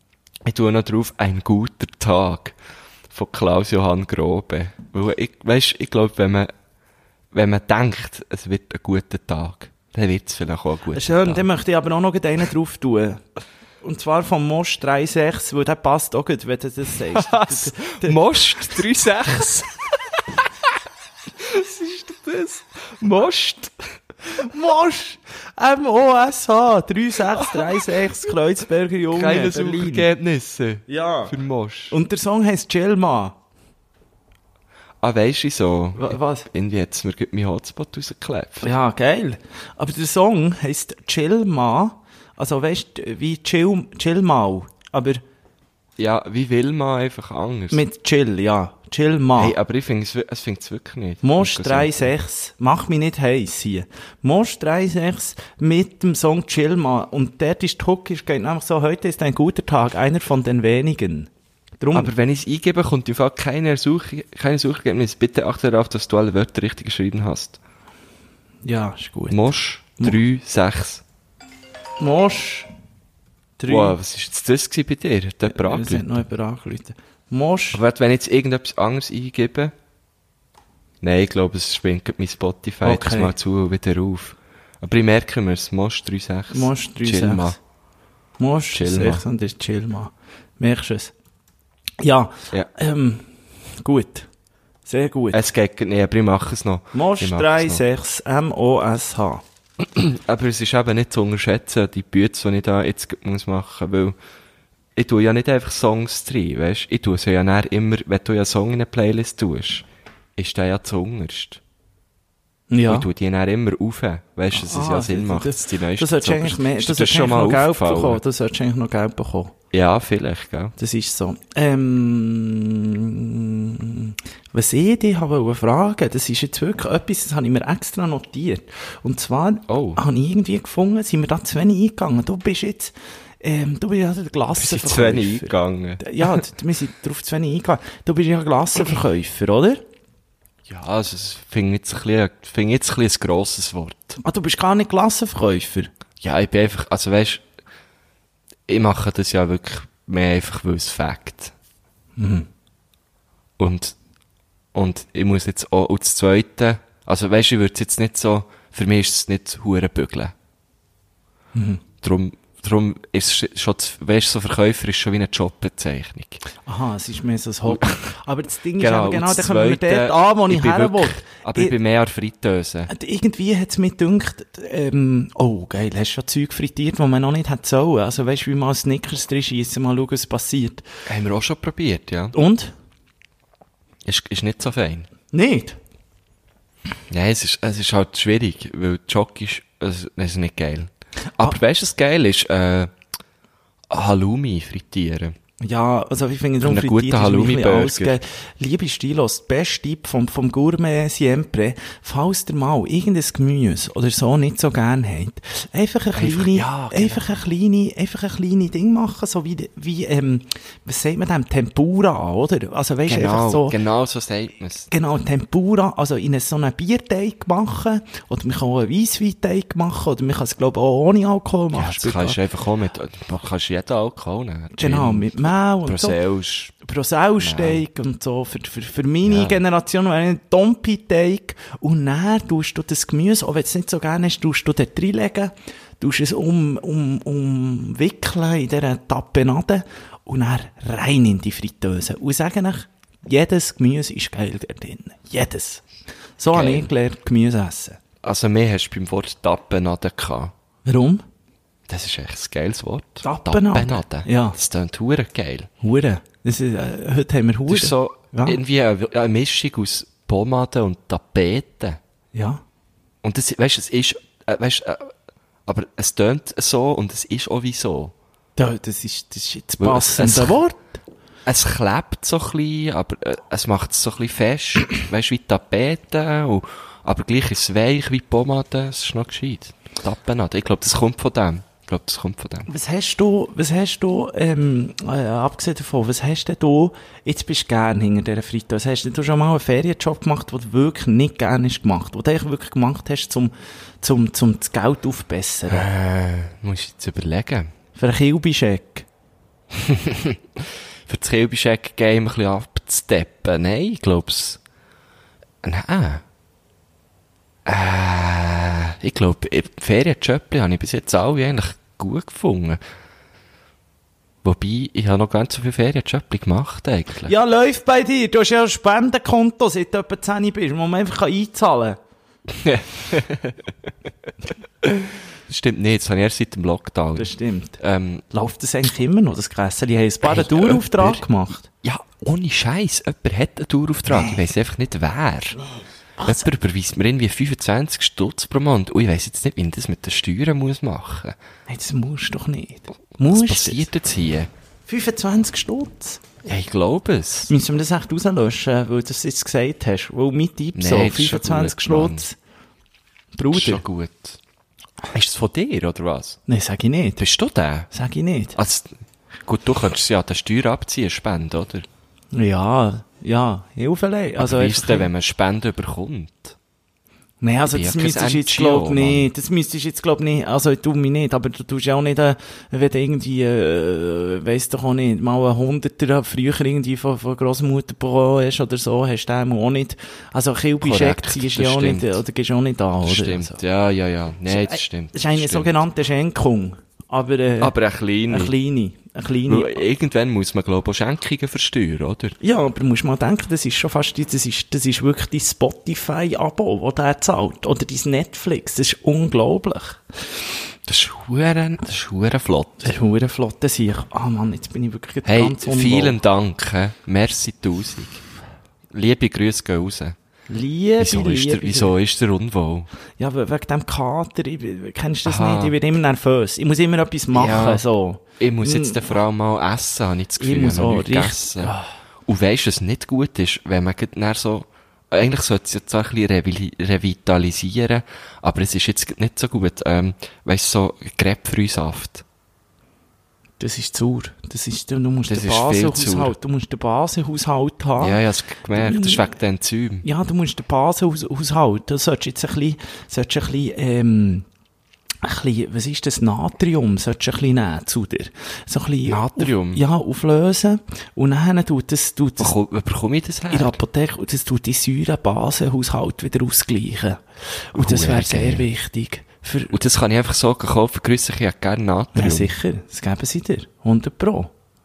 Ich tue noch drauf, ein guter Tag von Klaus-Johann Grobe. Weil ich, weisst, ich glaube, wenn man, wenn man denkt, es wird ein guter Tag, dann wird es vielleicht auch ein guter Äh, Schön, Tag. dann möchte ich aber auch noch gleich einen drauf tun. Und zwar vom Mosch 3.6, weil der passt auch gut, wenn du das sagst. Was? Most 3,6? Was ist denn das? Most? Mosch! MOSH 3636 Kreuzberger Junge. Keine Berlin. Suchergebnisse Ja. für Mosch. Und der Song heisst Gelma. Ah, weisst du so? Wa- was? Irgendwie hat's mir grad meinen Hotspot rausgeklebt. Ja, geil. Aber der Song heisst Chillma. Also weißt du, wie Chill, Chillmau. Aber Ja, wie will man einfach anders? mit Chill, ja. Chillma. hey, aber ich finde es es find's wirklich nicht. Mosch Nico, 3.6, mach mich nicht heiß hier. Mosch 3.6 mit dem Song Chill mal. Und dort ist die Hook, ist geht nämlich so, heute ist ein guter Tag, einer von den wenigen. Drum, Aber wenn ich es eingebe, kommt im Fall keine, Such keine Suchergebnis. Bitte achte darauf, dass du alle Wörter richtig geschrieben hast. ja, ist gut. Mosch 3, 6. Mosch 3. Wow, was ist jetzt das gewesen bei dir? Der Es hat Bragel. noch jemand angerufen. Mosch, Aber wenn ich jetzt irgendetwas anderes eingebe... Nein, ich glaube, es schwingt mein Spotify Okay. jetzt mal zu und wieder auf. Aber ich merke mir es. Mosch 3, 6. Mosch 3.6. Mosch Chill mal. 6 und das ist Chill mal. Merkst du es? Ja, Ja. ähm, gut. Sehr gut. Es geht nicht, aber ich mache es noch. Mosch Ich mache es 3.6, M-O-S-H. Aber es ist eben nicht zu unterschätzen, die Bütze, die ich da jetzt gerade muss machen muss, weil ich tue ja nicht einfach Songs rein, weißt Ich tue sie ja dann immer, wenn du ja einen Song in eine Playlist tust, ist der ja zuunterst. Ja. Ich tue die dann immer auf, weißt dass es ja Ah, Sinn macht, Das, dass die neuesten das hättest du zuunterst- eigentlich mehr, Ist das, dir hättest du eigentlich noch Geld bekommen. aufgefallen? Das hättest du eigentlich noch Geld bekommen. Ja, vielleicht, gell? Das ist so. Ähm, was ich dich habe wollen fragen, das ist jetzt wirklich etwas, das habe ich mir extra notiert. Und zwar Oh. habe ich irgendwie gefunden, sind wir da zu wenig eingegangen. Du bist jetzt, ähm, du bist ja der Wir Glassenverkäufer. sind zu wenig eingegangen. Ja, d- wir sind drauf zu wenig eingegangen. Du bist ja Glassenverkäufer, oder? Ja, also, das finde ich jetzt ein bisschen, finde ich jetzt ein bisschen ein grosses Wort. Ah, du bist gar nicht Glassenverkäufer. Ja, ich bin einfach, also weißt, ich mache das ja wirklich mehr einfach, weil es Fakt. Mhm. Und, und ich muss jetzt auch, und das Zweite, also weißt, ich würde es jetzt nicht so, für mich ist es nicht zu hure bügeln. Mhm. Drum, drum ist es schon, zu- weißt, so Verkäufer ist schon wie eine Jobbezeichnung. Aha, es ist mehr so ein Hobby. Aber das Ding ist Genau, eben genau, und da das kommen wir Zweite, dort an, wo ich, bin her will. wirklich- Aber ich, Ich- bin mehr an Fritteuse. Irgendwie hat es mir gedacht, ähm, oh geil, hast schon Zeug frittiert, wo man noch nicht hätte sollen. Also weißt du, wie mal Snickers drin schiessen, mal schauen, was passiert. Haben wir auch schon probiert, ja. Und? Ist, ist nicht so fein. Nicht? Nein, es ist, es ist halt schwierig, weil Jock ist, also, es ist nicht geil. Ah. Aber weißt du, was geil ist? Äh, Halloumi frittieren. Ja, also ich finde, darum Einen guten frittiert ist mir ein bisschen Halloumi-Burger. alles geil. Liebe Stilos, beste Tipp vom, vom Gourmet Siempre, falls ihr mal irgendein Gemüse oder so nicht so gern habt, einfach eine Einfach- kleine, ja, genau. einfach eine kleine, einfach eine kleine Ding machen, so wie, wie, ähm, was sagt man dem, Tempura, oder? Also weißt du, einfach so, genau so sagt man es. Genau, Tempura, also in so einen Bierteig machen, oder man kann auch einen Weissweinteig machen, oder man kann es, glaube ich, auch ohne Alkohol Ja, machen. das kannst du einfach auch mit, du kannst jeden Alkohol nehmen. Gin, genau, mit Mehl und so. Proseus. Broselsteig und so, für, für, für meine Generation wäre ein Dompi-Teig. Und dann tust du das Gemüse, auch wenn du es nicht so gerne hast, tust du dort reinlegen, tust es um, um, umwickeln in dieser Tapenade und dann rein in die Fritteuse. Und sagen euch, jedes Gemüse ist geil da drin. Jedes. So habe Geil. ich gelernt, Gemüse essen. Also, mehr hast du beim Wort Tappenade gehabt. Warum? Das ist echt ein geiles Wort. Tappenade. Ja. Das klingt hure geil. Hure. Das ist, äh, heute haben wir Hure. Das ist so ja. irgendwie eine, eine Mischung aus Pomade und Tapete. ja. Und das, weißt, es ist, äh, weißt, äh, aber es tönt so und es ist auch wie so. Da, das ist, das ist jetzt Weil es- passende es- Wort. Es klebt so ein bisschen, aber äh, es macht es so ein bisschen fest. weißt, wie Tapeten, und, aber gleich ist es weich wie Pomade. Es ist noch gescheit. Tapenade. Ich glaube, das kommt von dem. Ich glaube, das kommt von dem. Was hast du, was hast du, ähm, äh, abgesehen davon, was hast denn du, jetzt bist du gern hinter dieser Fritteuse, hast denn du schon mal einen Ferienjob gemacht, den du wirklich nicht gerne hast gemacht, den du eigentlich wirklich gemacht hast, zum, zum, zum das Geld aufbessern? Äh, muss ich jetzt überlegen. Für einen Kilbischeck? Für das Kilbischeck-Game ein bisschen abzusteppen. Nein, ich glaube es. Nein. Äh, ich glaube, Ferienjöppli habe ich bis jetzt alle eigentlich gut gefunden. Wobei, ich habe noch ganz so viele Ferienjöppli gemacht eigentlich. Ja, läuft bei dir, du hast ja ein Spendenkonto, seit du etwa 10 bist, wo man einfach einzahlen kann. das stimmt nicht. Das habe ich erst seit dem Lockdown. Das stimmt. Ähm, Läuft das eigentlich immer noch, das Grässeli? Die haben ein paar Hey, einen Dauerauftrag jemand- gemacht. ja, ohne Scheiß. Jemand hat einen Dauerauftrag. Ich weiss einfach nicht, wer. Also Jemand überweist mir irgendwie 25 Stutz pro Monat. Und ich weiss jetzt nicht, wie ich das mit den Steuern muss machen muss. Nein, das musst du doch nicht. Was Musst du? passiert jetzt hier? 25 Stutz. Ja, ich glaube es. Müssen wir das echt rauslöschen, weil du das jetzt gesagt hast? Weil mein Tipp so, Nein, das ist schon 25 gut, Mann. Stutz. Ist Bruder. schon gut. Ist es von dir, oder was? Nein, sag ich nicht. Bist du der? Sag ich nicht. Also, gut, du könntest ja den Steuer abziehen, Spende, oder? Ja, ja, Hilfe allein. Also, Also, wie ist einfach- denn, wenn man Spende bekommt? Nein, also Ich das bin ja kein müsstest du jetzt NGO, glaub nicht, das müsstest du jetzt glaub nicht, also du mich nicht, aber du tust ja auch nicht, äh, wenn du irgendwie, äh, weiss doch auch nicht, mal ein Hunderter früher irgendwie von, von Grossmutter bekommen hast oder so, hast du den auch nicht, also Kilby Korrekt, Scheck ziehst du das ja auch nicht, stimmt. oder gehst auch nicht an, Das oder? stimmt, Also, ja, ja, ja. Nein, äh, das stimmt. Das ist eine das stimmt. sogenannte Schenkung, aber, äh, Aber eine kleine. eine kleine, eine Weil kleine. Irgendwann muss man, glaube ich, auch Schenkungen versteuern, oder? Ja, aber du musst mal denken, das ist schon fast, die- das ist, das ist wirklich dein Spotify-Abo, das der zahlt, oder dein Netflix, das ist unglaublich. Das ist huere, das ist huere flott. Das ist eine flotte Sieg. Ah Mann, jetzt bin ich wirklich Hey, ganz unwohl. vielen Dank, hä? merci tausend. Liebe Grüße gehen raus. Liebe, Wieso ist der, liebe- wieso ist der unwohl? Ja, we- wegen dem Kater, ich, bin- kennst du das Aha. nicht? Ich werde immer nervös. Ich muss immer etwas machen, Ja. so. Ich muss jetzt der Frau mal essen, habe ich das Gefühl. Ich muss habe auch nichts richtig- gegessen. Und weisst, was nicht gut ist, wenn man grad nachher so, eigentlich sollte es jetzt auch ein bisschen revi- revitalisieren, aber es ist jetzt grad nicht so gut, ähm, weisst, so Grapefruitsaft. Das ist sauer. Das ist, du musst Das den ist viel sauer. Basenhaushalt, du musst den Basenhaushalt haben. Ja, ich hab's gemerkt, das ist wegen den Enzymen. Ja, du musst den Basenhaushalt, du solltest jetzt ein bisschen, solltest ein bisschen, ähm, ein bisschen, was ist das, Natrium, solltest du ein bisschen nehmen zu dir. So ein bisschen Natrium? Auf, ja, auflösen. Und dann tut das, tut das Wo bekomme ich das in der her? Apotheke und das tut die Säurebasenhaushalt wieder ausgleichen. Und das Hure wäre sehr geil. wichtig. Für, Und das kann ich einfach so kaufen, grüße ich ja gerne ja, Natrium. sicher, das geben sie dir. 100 Pro.